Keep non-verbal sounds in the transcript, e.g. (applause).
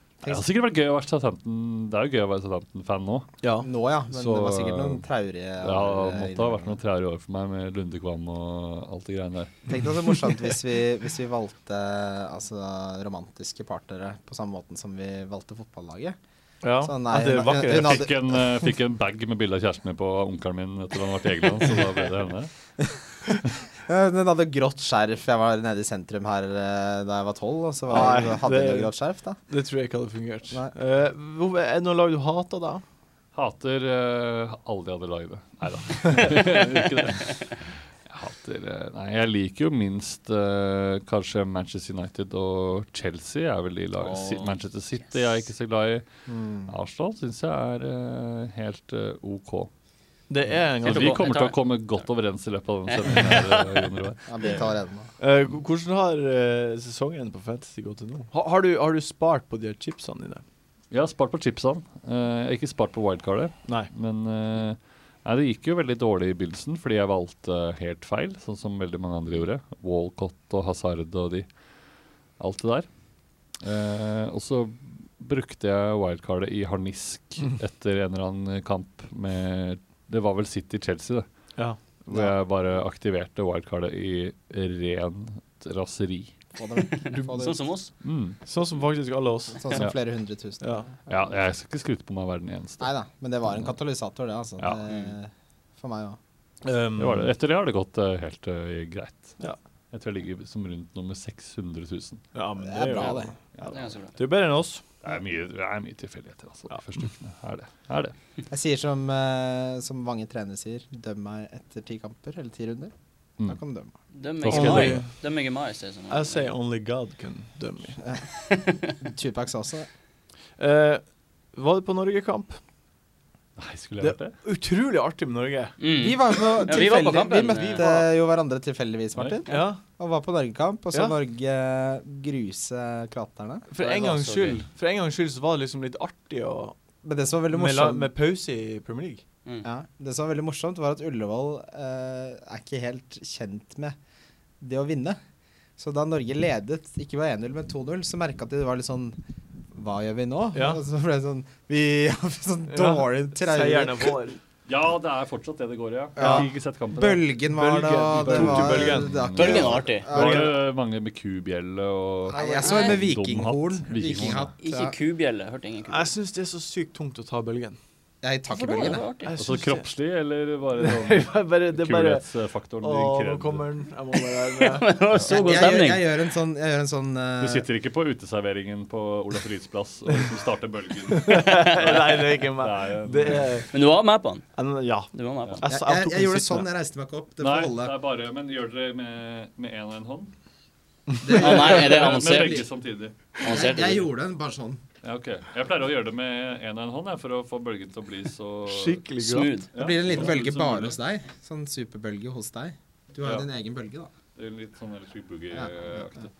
Det har sikkert vært gøy å være Southampton Det er jo gøy å være Southampton-fan nå. Ja. Nå, ja. Men Så, det var sikkert noen traurige Det har måtte ha vært noen traurig år for meg med Lundekvam og alt det greiene der. Tenk deg så morsomt hvis vi, hvis vi valgte altså, romantiske partnere på samme måten som vi valgte fotballaget. ja. Så Sånn, nei, At det er hun- vakkert. Jeg hun hadde- fikk en, eh, fikk en bag med bilde av kjæresten min på onkelen min etter han var i Egeland, så da ble det henne. Ja, Den hadde grått skjerf. Jeg var nede i sentrum her eh, da jeg var tolv, og så var, Nei, hadde det- jeg jo grått skjerf, da. Det tror jeg ikke hadde fungert. Nei. Eh, hvor- er det noen lag du hater, da? Hater eh, alle de andre lagene. Nei da. (laughs) ikke det. Jeg hater eh, Nei, jeg liker jo minst eh, kanskje Manchester United og Chelsea er vel de lagene. Si- Åh, Manchester City er jeg ikke så glad i. Mm. Arsenal syns jeg er eh, helt eh, OK. Det er en Så Helt ganske vi ok. kommer til Jeg tar- å komme godt overens i løpet av den sendingen. her, eh, Jon Roar. Jeg begynte allerede nå. Eh, h- Hvordan har eh, sesongen på Fantasy gått til nå? Ha, har, du, har du spart på de her chipsene dine? Jeg har spart på chipsene. Eh, jeg har ikke spart på wildcardet. Nei. Men eh, nei, det gikk jo veldig dårlig i begynnelsen, fordi jeg valgte helt feil, sånn som veldig mange andre gjorde. Walcott og Hazard og de. Alt det der. Eh, og så brukte jeg wildcardet i harnisk etter en eller annen kamp med Det var vel City-Chelsea, det. Ja. Hvor jeg bare aktiverte wildcardet i rent raseri. Få det vekk. Få det Sånn ut. som oss. Mm. Sånn som faktisk alle oss. Sånn som Ja. flere hundre tusen. Ja. Ja, jeg skal ikke skryte på meg å være den eneste. Nei da, men det var en katalysator, det, altså. Ja. Det, for meg òg. Um, Det var det. Etter det har det gått eh, helt eh, greit. Ja. Jeg tror jeg ligger som rundt nummer 600 000. Ja, men Det det er er bra, jo det. Ja, det er ganske bra. Det er jo bedre enn oss. Det er mye, det er mye tilfeldigheter, altså. De første ukene. Er det. Er det. Jeg sier som, eh, som mange trenere sier, døm meg etter ti kamper, eller ti runder. Da Mm. kan du dømme. Døm Da meg skal i mai. jeg- Døm meg i mai, sier jeg sånn. Jeg sier only God can dømme. Mm. Tupac sa også det. Uh, var det på Norgekamp? Nei, skulle jeg Det- vært det? Utrolig artig med Norge. Mm. Vi var jo på Ja, vi var på tilfeldig- kampen. Vi møtte jo hverandre tilfeldigvis, Martin. Ja, Og var på Norgekamp, og så Ja. Norge gruse kraterne. For Det en var gangs så skyld For en gangs skyld så var det liksom litt artig å Men det som var veldig med, la- morsomt med pause i Premier League. Mm. Ja, Det som var veldig morsomt, var at Ullevål eh, er ikke helt kjent med det å vinne. Så da Norge ledet, ikke var 1-0, men 2-0, så merka de det var litt sånn Hva gjør vi nå? Ja. Og så ble det sånn Vi har sånn Ja. dårlig traume. Seieren er vår. Ja, det er fortsatt det det går i. Ja. Ja. Jeg fikk ikke sett kampen. da. Bølgen var det, og det Bølgen. var Tok du bølgen? det var ikke- Bølgen var artig. Det var det mange med kubjelle og Nei, jeg så en med Dum hatt. vikinghorn. Vikinghorn, Vikinghatt. Ikke kubjelle. Hørte ingen Jeg kubjelle. syns det er så sykt tungt å ta bølgen. Jeg er i det tankebølgen, var jeg. artig. Altså kroppslig, eller bare Det sånn er bare, (laughs) det er bare kulhetsfaktoren Å, nå din krevde- kommer den. Jeg må være med. (laughs) Det var så Jeg, god jeg, gjør- stemning. jeg gjør en sånn, jeg gjør en sånn eh, Du sitter ikke på uteserveringen på Olaf Ryds plass og liksom starter (laughs) bølgen. Nei, det er ikke meg. Det er Men du var med på den. Ja. Du var med på Jeg, den. jeg, sa- eh, jeg, tok jeg gjorde det musikken. sånn. Jeg reiste meg ikke opp. Det Nei, får det holde. er bare Men gjør dere det med, med en og en hånd? Å nei, er det Med avansert? begge samtidig. Jeg, avansert jeg gjorde den bare sånn. Ja, ok. Jeg pleier å gjøre det med en og en hånd jeg, for å få bølgen til å bli så Skikkelig grått. Smooth. Ja, Da blir det en så liten smooth bølge som bare mulig. hos deg. Sånn superbølge hos deg. Du har Ja. jo din egen bølge, da. Det er Litt sånn electric Ja, ja, boogie-aktig.